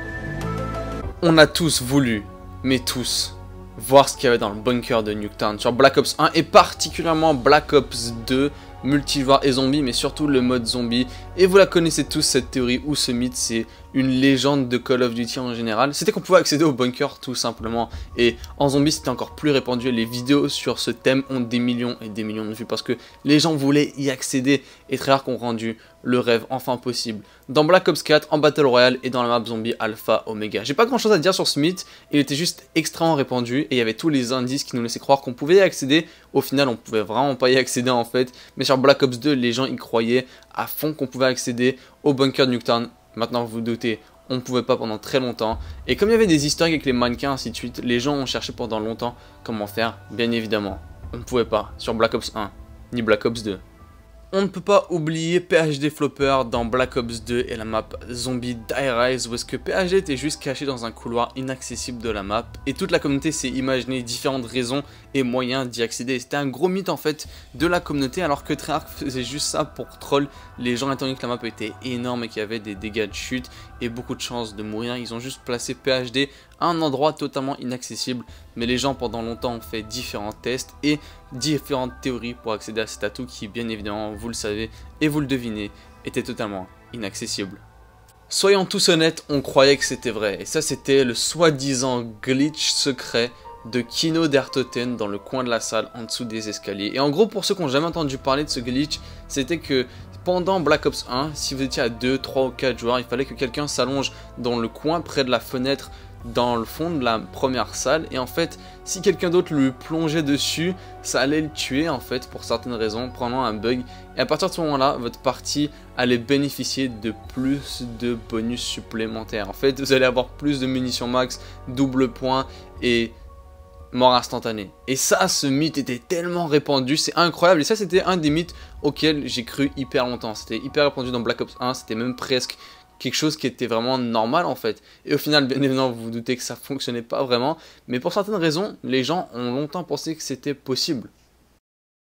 On a tous voulu, mais tous, voir ce qu'il y avait dans le bunker de Nuketown sur Black Ops 1 et particulièrement Black Ops 2 multijoueur et zombie, mais surtout le mode zombie. Et vous la connaissez tous cette théorie ou ce mythe, c'est une légende de Call of Duty en général. C'était qu'on pouvait accéder au bunker tout simplement. Et en zombie, c'était encore plus répandu. Les vidéos sur ce thème ont des millions et des millions de vues parce que les gens voulaient y accéder et très rare qu'on rendu le rêve enfin possible. Dans Black Ops 4, en Battle Royale et dans la map zombie Alpha Omega. J'ai pas grand chose à dire sur ce mythe, il était juste extrêmement répandu et il y avait tous les indices qui nous laissaient croire qu'on pouvait y accéder. Au final, on pouvait vraiment pas y accéder en fait. Mais sur Black Ops 2, les gens y croyaient à fond qu'on pouvait accéder au bunker de Nuketown. Maintenant, vous vous doutez, on ne pouvait pas pendant très longtemps. Et comme il y avait des historiques avec les mannequins, ainsi de suite, les gens ont cherché pendant longtemps comment faire. Bien évidemment, on ne pouvait pas sur Black Ops 1, ni Black Ops 2. On ne peut pas oublier PhD Flopper dans Black Ops 2 et la map Zombie Die Rise où que PhD était juste caché dans un couloir inaccessible de la map et toute la communauté s'est imaginé différentes raisons et moyens d'y accéder. C'était un gros mythe en fait de la communauté alors que Treyarch faisait juste ça pour troll les gens étant donné que la map était énorme et qu'il y avait des dégâts de chute et beaucoup de chances de mourir. Ils ont juste placé PhD à un endroit totalement inaccessible mais les gens pendant longtemps ont fait différents tests et différentes théories pour accéder à cet atout qui bien évidemment, vous le savez et vous le devinez, était totalement inaccessible. Soyons tous honnêtes, on croyait que c'était vrai, et ça c'était le soi-disant glitch secret de Kino d'Ertoten dans le coin de la salle en dessous des escaliers. Et en gros, pour ceux qui n'ont jamais entendu parler de ce glitch, c'était que pendant Black Ops 1, si vous étiez à 2, 3 ou 4 joueurs, il fallait que quelqu'un s'allonge dans le coin près de la fenêtre dans le fond de la première salle. Et en fait si quelqu'un d'autre lui plongeait dessus ça allait le tuer en fait pour certaines raisons prenant un bug. Et à partir de ce moment là votre partie allait bénéficier de plus de bonus supplémentaires. En fait vous allez avoir plus de munitions max double point et mort instantanée. Et ça ce mythe était tellement répandu c'est incroyable. Et ça c'était un des mythes auxquels j'ai cru hyper longtemps. C'était hyper répandu dans Black Ops 1 c'était même presque quelque chose qui était vraiment normal en fait. Et au final, bien évidemment, vous vous doutez que ça fonctionnait pas vraiment, mais pour certaines raisons, les gens ont longtemps pensé que c'était possible.